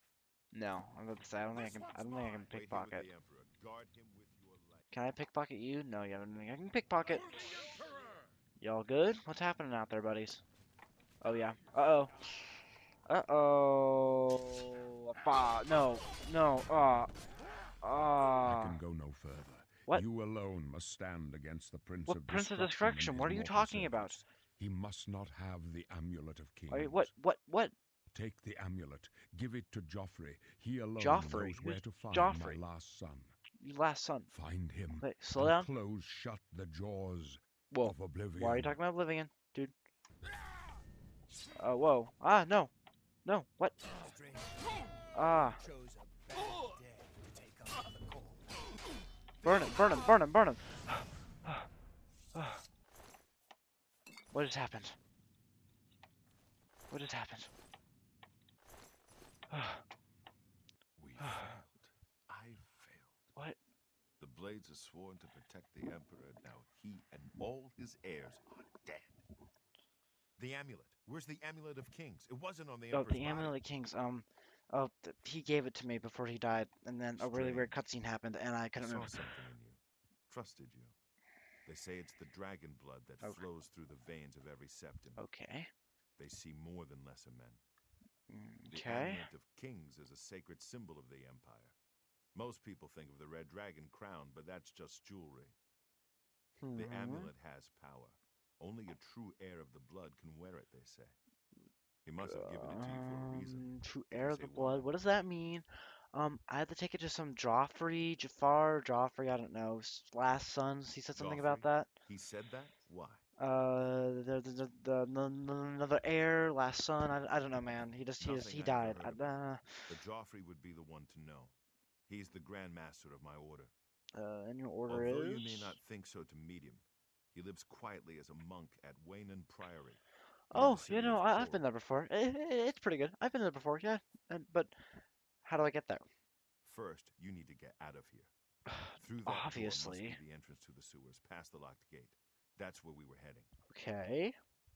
No, I'm about to say I don't think I can. I don't think I can mine. Wait here with pickpocket. the Emperor. Guard him with your life. Can I pickpocket you? No, I don't think I can pickpocket. For the Emperor! Y'all good? What's happening out there, buddies? Oh yeah. Uh oh. Uh oh. Ah, no, no. Ah. I Ah. can go no further. What? You alone must stand against the Prince What of Prince of Destruction. Destruction? and his What are you talking about? He must not have the amulet of kings. Wait, what? What? What? Take the amulet. Give it to Jauffre. He alone Jauffre? knows where to find Jauffre? my last son. You last son. Find him. Wait, slow down. Close shut the jaws Whoa. of oblivion. Why are you talking about Oblivion, dude? Oh, whoa. Ah, no. No. What? Ah. Burn him, burn him, burn him, burn him. what has happened? What has happened? We failed. I failed. What? The Blades are sworn to protect the Emperor. Now he and all his heirs are dead. The amulet. Where's the amulet of kings? It wasn't on the Oh, Emperor's the body. Amulet of Kings. Um, oh, th- he gave it to me before he died, and then a really weird cutscene happened, and I couldn't Saw remember. something in you. Trusted you. They say it's the dragon blood that Okay. flows through the veins of every Septim. Okay. They see more than lesser men. The Okay. amulet of kings is a sacred symbol of the empire. Most people think of the red dragon crown, but that's just jewelry. The Mhm. amulet has power. Only a true heir of the blood can wear it, they say. He must have given it to you for a reason. Um, True heir of the blood. What does that mean? Um, I had to take it to some Jauffre, Jafar, Jauffre. I don't know. Last sons. He said something about that. He said that? Why? Uh, the the the, the, another heir, last son. I, I don't know, man. He just he just he died. I, uh, But Jauffre would be the one to know. He's the Grand Master of my order. uh, and your order Although is. you may not think so to meet him, he lives quietly as a monk at Weynon Priory. Oh, you know, I, I've been there before. I i it's pretty good. I've been there before, yeah. And, but how do I get there? First, you need to get out of here. Through that door must Obviously. be the entrance to the sewers, past the locked gate. That's where we were heading. Okay.